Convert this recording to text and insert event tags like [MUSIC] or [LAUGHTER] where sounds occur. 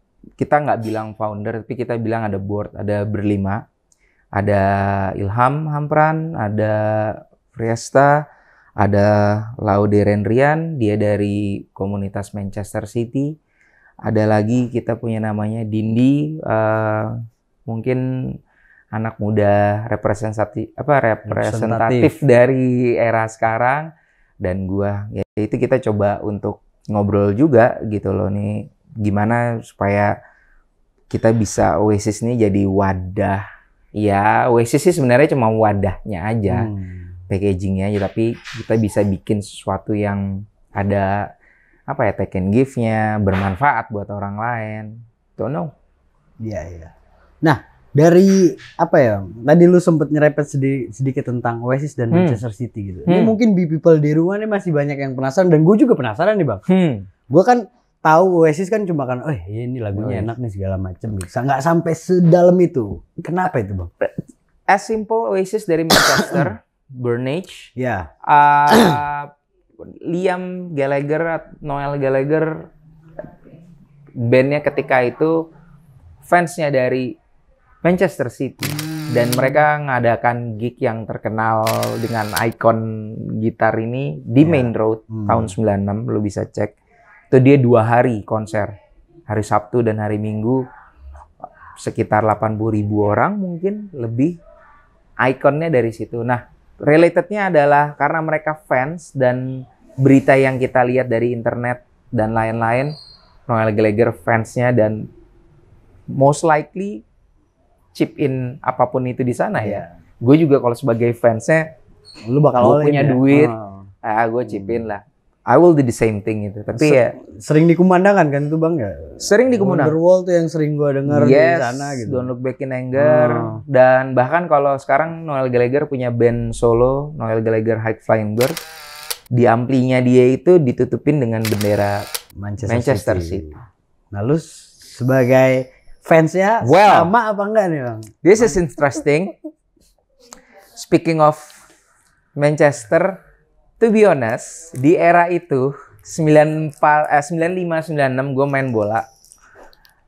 kita nggak bilang founder, tapi kita bilang ada board, ada berlima. ada Ilham Hampran, ada Friesta, ada Laude Renrian, dia dari komunitas Manchester City. Ada lagi kita punya namanya Dindi, uh, mungkin anak muda representatif apa representatif dari era sekarang dan gua. Ya itu kita coba untuk ngobrol juga gitu loh nih. Gimana supaya kita bisa Oasis ini jadi wadah. Ya Oasis sih sebenarnya cuma wadahnya aja hmm. packagingnya aja tapi kita bisa bikin sesuatu yang ada apa ya take and give-nya bermanfaat buat orang lain. Don't know. Iya iya. Nah dari apa ya tadi lu sempet nyerepet sedikit, sedikit tentang Oasis dan hmm. Manchester City gitu. Hmm. ini mungkin be people di rumah nih masih banyak yang penasaran dan gue juga penasaran nih bang. Hmm. gue kan tahu Oasis kan cuma kan, oh ini lagunya oh, enak nih segala macem bisa nggak sampai sedalam itu. Kenapa itu bang? As simple Oasis dari Manchester [COUGHS] Burnage. Ya yeah. uh, [COUGHS] Liam Gallagher Noel Gallagher bandnya ketika itu fansnya dari Manchester City. Dan mereka ngadakan gig yang terkenal dengan ikon gitar ini di yeah. Main Road hmm. tahun 96 lu bisa cek. Itu dia dua hari konser. Hari Sabtu dan hari Minggu sekitar 80 ribu orang mungkin lebih ikonnya dari situ. Nah relatednya adalah karena mereka fans dan berita yang kita lihat dari internet dan lain-lain Noel Gallagher fansnya dan most likely chip in apa pun itu di sana ya. Yeah. Gue juga kalau sebagai fansnya, lu bakal gue punya ya? duit, oh. ah gue chip in lah. I will do the same thing itu. Tapi Se ya sering dikumandangkan kan itu bang ya. Sering dikumandang. Wonderwall tuh yang sering gue dengar yes, di sana gitu. Don't Look Back in Anger. Oh. Dan bahkan kalau sekarang Noel Gallagher punya band solo, Noel Gallagher High Flying Bird. Di amplinya dia itu ditutupin dengan bendera Manchester, Manchester City. City. Nah lu sebagai fansnya well, sama apa enggak nih bang? This is interesting. Speaking of Manchester, to be honest, di era itu 94, eh, 95 96 gue main bola.